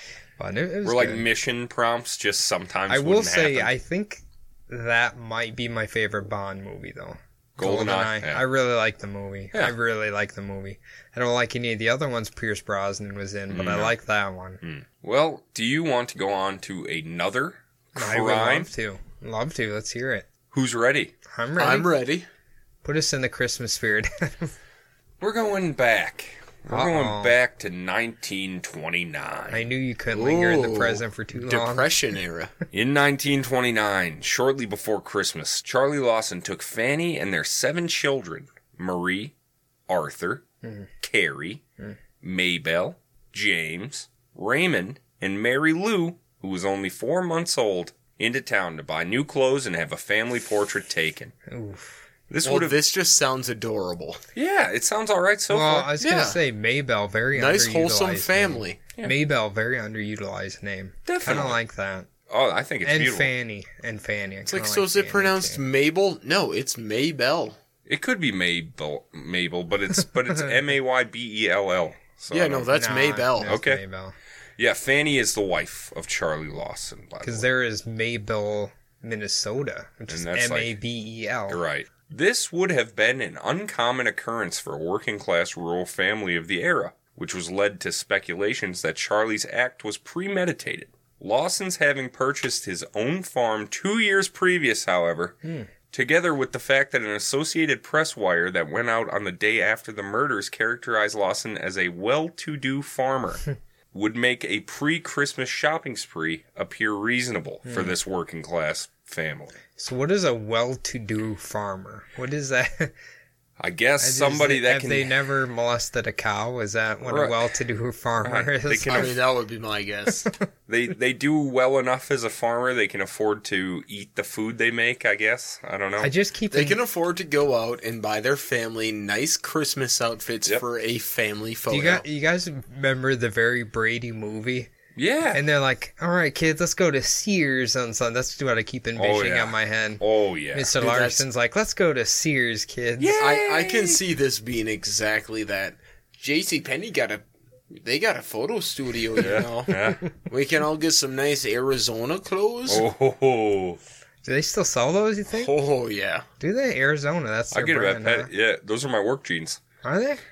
But it, it was We're like good. mission prompts, just sometimes. I will wouldn't say, happen. I think that might be my favorite Bond movie, though. Goldeneye, yeah. I really like the movie. Yeah. I really like the movie. I don't like any of the other ones Pierce Brosnan was in, but I like that one. Well, do you want to go on to another I would crime? love to. Love to. Let's hear it. Who's ready? I'm ready. I'm ready. Put us in the Christmas spirit. We're going back. We're Uh-oh. going back to 1929. I knew you couldn't linger in the Ooh, present for too long. Depression era. In 1929, shortly before Christmas, Charlie Lawson took Fanny and their seven children Marie, Arthur, Carrie, Maybelle, James, Raymond, and Mary Lou, who was only four months old, into town to buy new clothes and have a family portrait taken. Oof. This Well, would have. this just sounds adorable. yeah, it sounds all right so Well, far. I was yeah. gonna say Maybell, very Nice underutilized wholesome name. family. Maybell, very underutilized name. Kind Definitely. of like that. oh, I think it's and beautiful. Fanny, and Fanny. I It's like, kinda so is it Fanny, pronounced too. Mabel? No, it's Maybell. It could be Mabel, Mabel, but it's but it's M A Y B E L L. So I yeah, no, don't- that's Nah, Maybell. no, it's Okay. Maybell, Yeah, Fanny is the wife of Charlie Lawson. By the because way. there is Maybell, Minnesota, which is And that's M like- A B E L. right. This would have been an uncommon occurrence for a working class rural family of the era, which was led to speculations that Charlie's act was premeditated. Lawson's having purchased his own farm two years previous, however, together with the fact that an Associated Press wire that went out on the day after the murders characterized Lawson as a well to do farmer, would make a pre Christmas shopping spree appear reasonable for this working class family. So, what is a well-to-do farmer? What is that? I guess Is somebody it- that have can. they never molested a cow? Is that what Right. a well-to-do farmer Right. is? They can- I mean, that would be my guess. they they do well enough as a farmer they can afford to eat the food they make i guess i don't know I just keep they in- can afford to go out and buy their family nice Christmas outfits Yep. for a family Do photo. you, got, you guys remember the very Brady movie? yeah And they're like, all right, kids, let's go to Sears on Sunday. That's what I keep envisioning Oh, yeah. on my head. oh yeah Mr. Dude, that's- Larson's like, let's go to Sears, kids. Yeah. I, I can see this being exactly that. J.C. Penney got a they got a photo studio, you know. Yeah. We can all get some nice Arizona clothes. oh, ho, ho. Do they still sell those, you think? Oh, yeah, Do they? Arizona, that's i their get about brand, that huh? yeah those are my work jeans Are they?